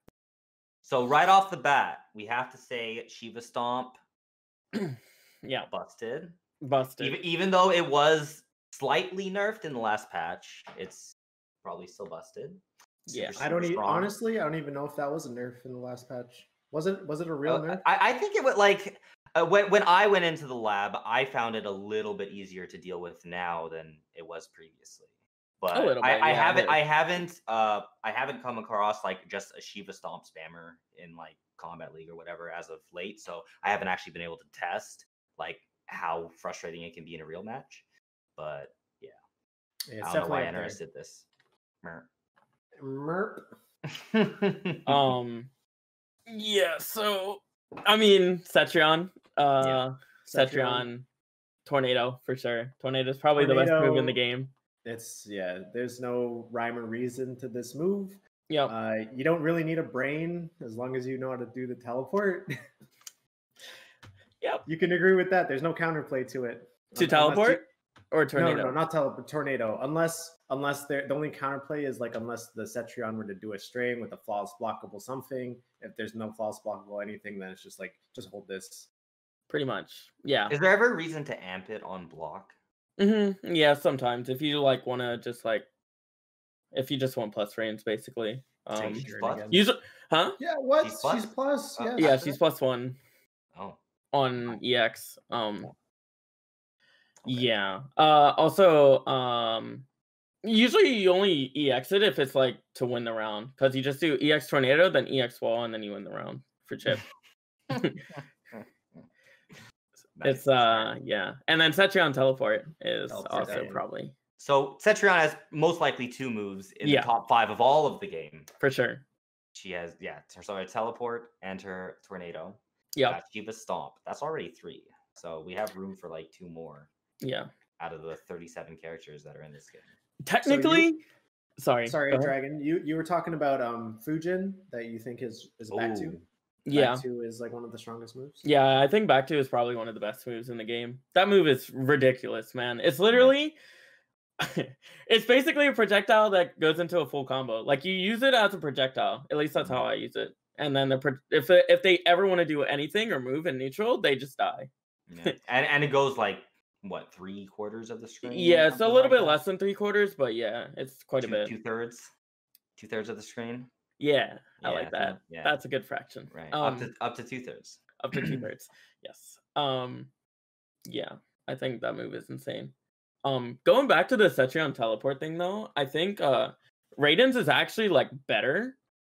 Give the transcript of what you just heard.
So right off the bat, we have to say Sheeva Stomp Yeah, busted. busted. Even, even though it was slightly nerfed in the last patch, it's probably still busted. Yeah, Super, I don't even honestly, I don't even know if that was a nerf in the last patch. Was it? Was it a real Uh, nerf? I, I think it would like uh, when when I went into the lab, I found it a little bit easier to deal with now than it was previously. But little I, bit, I yeah, haven't but- I haven't uh I haven't come across like just a Sheeva Stomp spammer in like Kombat League or whatever as of late. So I haven't actually been able to test like how frustrating it can be in a real match. But it's I don't know why up there. NRS did this. Mer. Merp. um, yeah. So I mean, Cetrion, uh, Cetrion. Cetrion, Tornado for sure. Tornado is probably the best move in the game. It's yeah. There's no rhyme or reason to this move. Yep. Uh, you don't really need a brain as long as you know how to do the teleport. Yep. You can agree with that. There's no counterplay to it. to unless teleport or No, tornado. no, no, not teleport. Tornado. Unless, unless there, the only counterplay is like unless the Cetrion were to do a string with a flawless blockable something. If there's no flawless blockable anything, then it's just like just hold this. Pretty much. Yeah. Is there ever a reason to amp it on block? Mm-hmm. Yeah. Sometimes if you like want to just like, if you just want plus range, basically. Say Um, she's Sure, plus? again. use huh? Yeah, what? She's She's, plus? plus. Uh, yeah, Yeah, sure. she's plus one Oh, on EX. Um. Okay. Yeah. Uh also um usually you only EX it if it's like to win the round because you just do EX tornado, then EX wall, and then you win the round for chip. It's uh yeah. And then Cetrion teleport is also probably So Cetrion has most likely two moves in Yeah. the top five of all of the game. for sure. She has yeah, her- so her teleport and her tornado. Yeah. Sheeva Stomp. That's already three. So we have room for like two more Yeah. out of the 37 characters that are in this game. Technically sorry. Sorry. Dragon. You you were talking about um Fujin that you think is is back two. Ooh. Yeah. Back two is like one of the strongest moves. Yeah, I think back two is probably one of the best moves in the game. That move is ridiculous, man. It's literally it's basically a projectile that goes into a full combo. Like you use it as a projectile. At least that's how I use it. And then the pro- if if they ever want to do anything or move in neutral, they just die. Yeah. and and it goes like what three quarters of the screen? Yeah, it's a little like bit that? less than three quarters, but yeah, it's quite a bit. Two thirds. Two thirds of the screen. Yeah, I like so- that. yeah. That's a good fraction. Right. Um, up to up to two thirds. up to two thirds. Yes. Um, yeah, I think that move is insane. Um, going back to the Cetrion teleport thing though, I think uh Raiden's is actually like better,